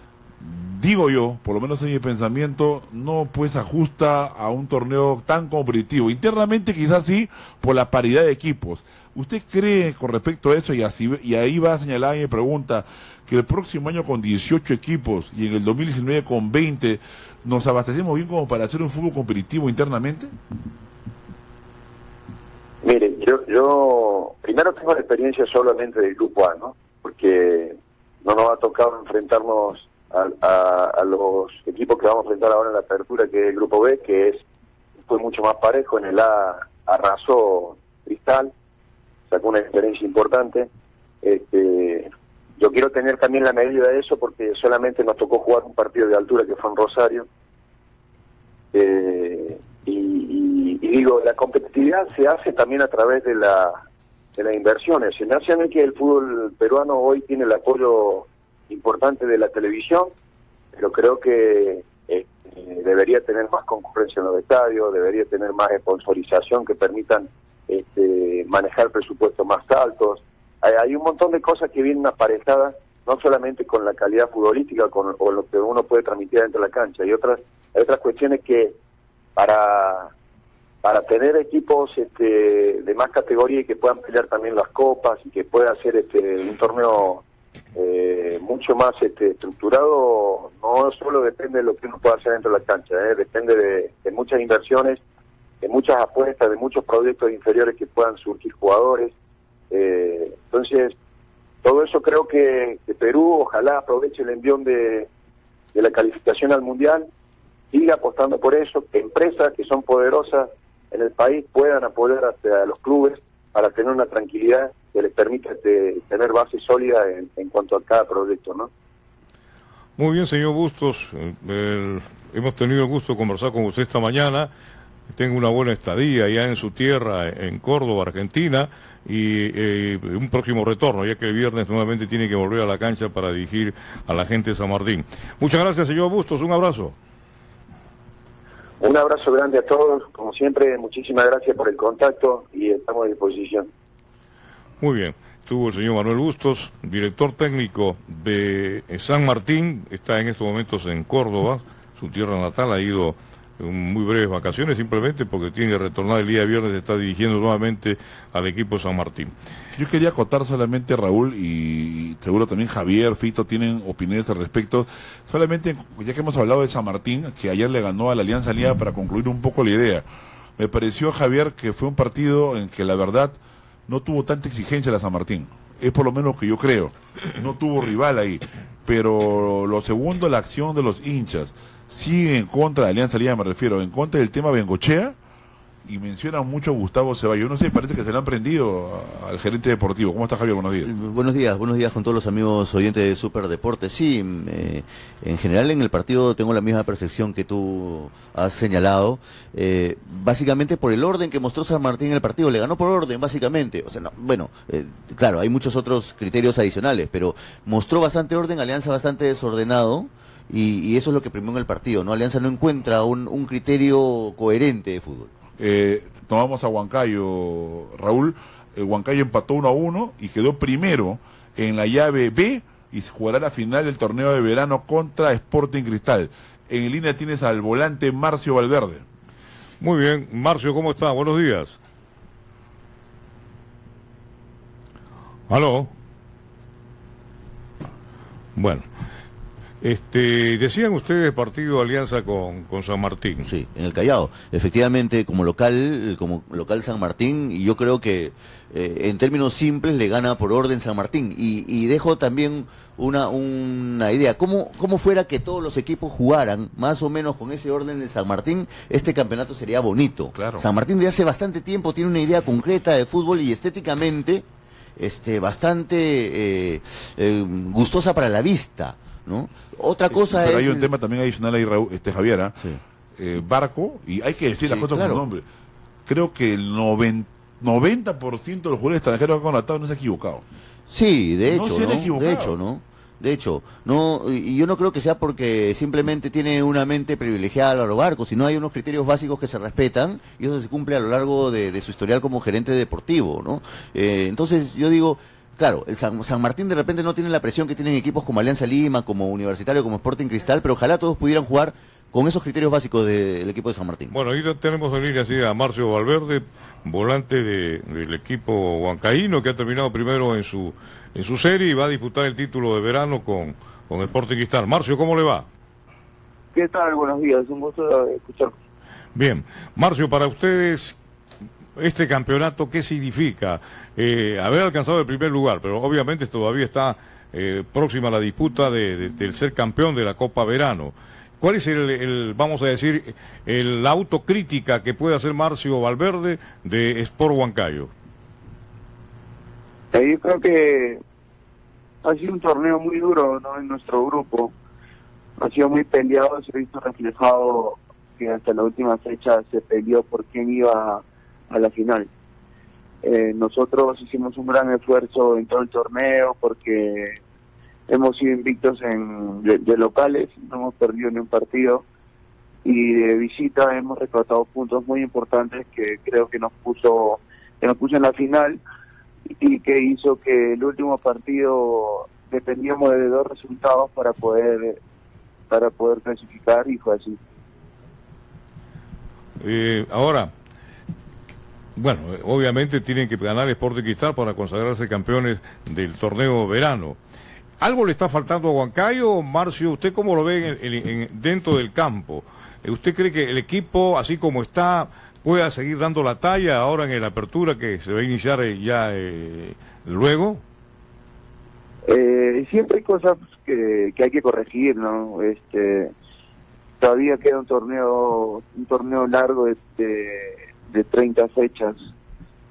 digo yo, por lo menos en mi pensamiento, no pues ajusta a un torneo tan competitivo? Internamente quizás sí, por la paridad de equipos. ¿Usted cree con respecto a eso, y, así, y ahí va a señalar mi pregunta, que el próximo año con 18 equipos y en el 2019 con 20, nos abastecemos bien como para hacer un fútbol competitivo internamente? Mire, yo, yo primero tengo la experiencia solamente del grupo A, ¿no? Porque no nos ha tocado enfrentarnos a, los equipos que vamos a enfrentar ahora en la apertura, que es el grupo B, que es fue mucho más parejo. En el A arrasó Cristal, sacó una experiencia importante. Este, yo quiero tener también la medida de eso porque solamente nos tocó jugar un partido de altura que fue en Rosario. Eh, y, digo, la competitividad se hace también a través de la de las inversiones. Se me hace a mí que el fútbol peruano hoy tiene el apoyo importante de la televisión, pero creo que eh, debería tener más concurrencia en los estadios, debería tener más sponsorización que permitan este, manejar presupuestos más altos. Hay, hay un montón de cosas que vienen aparejadas, no solamente con la calidad futbolística con, o lo que uno puede transmitir dentro de la cancha, hay otras, hay otras cuestiones que para para tener equipos este, de más categoría y que puedan pelear también las copas y que pueda ser este, un torneo eh, mucho más este, estructurado, no solo depende de lo que uno pueda hacer dentro de la cancha, eh, depende de, de muchas inversiones, de muchas apuestas, de muchos proyectos inferiores que puedan surgir jugadores. Eh, entonces, todo eso creo que, que Perú ojalá aproveche el envión de, de la calificación al Mundial, siga apostando por eso, que empresas que son poderosas en el país puedan apoyar a, a los clubes para tener una tranquilidad que les permita este, tener base sólida en, cuanto a cada proyecto, ¿no? Muy bien, señor Bustos. Eh, hemos tenido el gusto de conversar con usted esta mañana. tenga una buena estadía allá en su tierra, en Córdoba, Argentina, y eh, un próximo retorno, ya que el viernes nuevamente tiene que volver a la cancha para dirigir a la gente de San Martín. Muchas gracias, señor Bustos, un abrazo. Un abrazo grande a todos, como siempre, muchísimas gracias por el contacto y estamos a disposición. Muy bien, estuvo el señor Manuel Bustos, director técnico de San Martín, está en estos momentos en Córdoba, su tierra natal, ha ido muy breves vacaciones simplemente porque tiene que retornar el día viernes, está dirigiendo nuevamente al equipo San Martín. Yo quería acotar solamente Raúl y seguro también Javier, Fito tienen opiniones al respecto. Solamente, ya que hemos hablado de San Martín, que ayer le ganó a la Alianza Lía para concluir un poco la idea. Me pareció, Javier, que fue un partido en que la verdad no tuvo tanta exigencia la San Martín. Es por lo menos lo que yo creo. No tuvo rival ahí. Pero lo segundo, la acción de los hinchas. Sí en contra de Alianza Lía, me refiero, en contra del tema Bengochea y menciona mucho a Gustavo Ceballos. No sé, parece que se le han prendido al gerente deportivo. ¿Cómo está Javier? Buenos días. Buenos días, buenos días con todos los amigos oyentes de Super Deportes. Sí, eh, en general en el partido tengo la misma percepción que tú has señalado. Eh, básicamente por el orden que mostró San Martín en el partido. Le ganó por orden, básicamente. O sea, no, bueno, eh, claro, hay muchos otros criterios adicionales, pero mostró bastante orden, Alianza bastante desordenado. Y, eso es lo que primó en el partido, ¿no? Alianza no encuentra un, un criterio coherente de fútbol. Eh, tomamos a Huancayo, Raúl. Eh, Huancayo empató 1 a 1 y quedó primero en la llave B y jugará la final del torneo de verano contra Sporting Cristal. En línea tienes al volante Marcio Valverde. Muy bien, Marcio, ¿cómo está? Buenos días. ¿Aló? Bueno, este, decían ustedes partido alianza con, San Martín. Sí, en el Callao. Efectivamente, como local, como local San Martín, y yo creo que eh, en términos simples le gana por orden San Martín. Y, dejo también una, una idea. ¿Cómo, ¿Cómo fuera que todos los equipos jugaran más o menos con ese orden de San Martín? Este campeonato sería bonito. Claro. San Martín de hace bastante tiempo tiene una idea concreta de fútbol y estéticamente este, bastante eh, eh, gustosa para la vista. ¿No? Otra cosa Pero es... hay un tema también adicional ahí, Raúl, este, Javiera. Eh, barco, y hay que decir las cosas por su nombre. Creo que el 90%, 90 de los jugadores extranjeros que han contratado no se ha equivocado. Sí, de hecho, ¿no? De hecho, ¿no? De hecho, no, y yo no creo que sea porque simplemente tiene una mente privilegiada a los barcos, sino hay unos criterios básicos que se respetan y eso se cumple a lo largo de, su historial como gerente deportivo, ¿no? Eh, entonces, yo digo, Claro, el San, Martín de repente no tiene la presión que tienen equipos como Alianza Lima, como Universitario, como Sporting Cristal, pero ojalá todos pudieran jugar con esos criterios básicos del equipo de San Martín. Bueno, ahí tenemos en línea así a Marcio Valverde, volante del equipo huancaíno, que ha terminado primero en su, en su serie y va a disputar el título de verano con, con Sporting Cristal. Marcio, ¿cómo le va? ¿Qué tal? Buenos días, un gusto escuchar. Bien, Marcio, para ustedes, este campeonato, ¿qué significa? Eh, haber alcanzado el primer lugar, pero obviamente todavía está eh, próxima la disputa de, del ser campeón de la Copa Verano. ¿Cuál es el, vamos a decir, el, la autocrítica que puede hacer Marcio Valverde de Sport Huancayo? Eh, yo creo que ha sido un torneo muy duro ¿no? en nuestro grupo. Ha sido muy peleado, se ha visto reflejado que hasta la última fecha se peleó por quién iba a la final. Eh, nosotros hicimos un gran esfuerzo en todo el torneo porque hemos sido invictos en de, locales, no hemos perdido ni un partido y de visita hemos recortado puntos muy importantes que creo que nos puso que nos puso en la final y que hizo que el último partido dependíamos de dos resultados para poder para poder clasificar y fue así. Eh, ahora, bueno, obviamente tienen que ganar Sporting Cristal para consagrarse campeones del torneo verano. ¿Algo le está faltando a Huancayo, Marcio? ¿Usted cómo lo ve dentro del campo? ¿Usted cree que el equipo, así como está, pueda seguir dando la talla ahora en la apertura que se va a iniciar eh, ya eh, luego? Eh, siempre hay cosas que, que hay que corregir, ¿no? Este, todavía queda un torneo, un torneo largo de de 30 fechas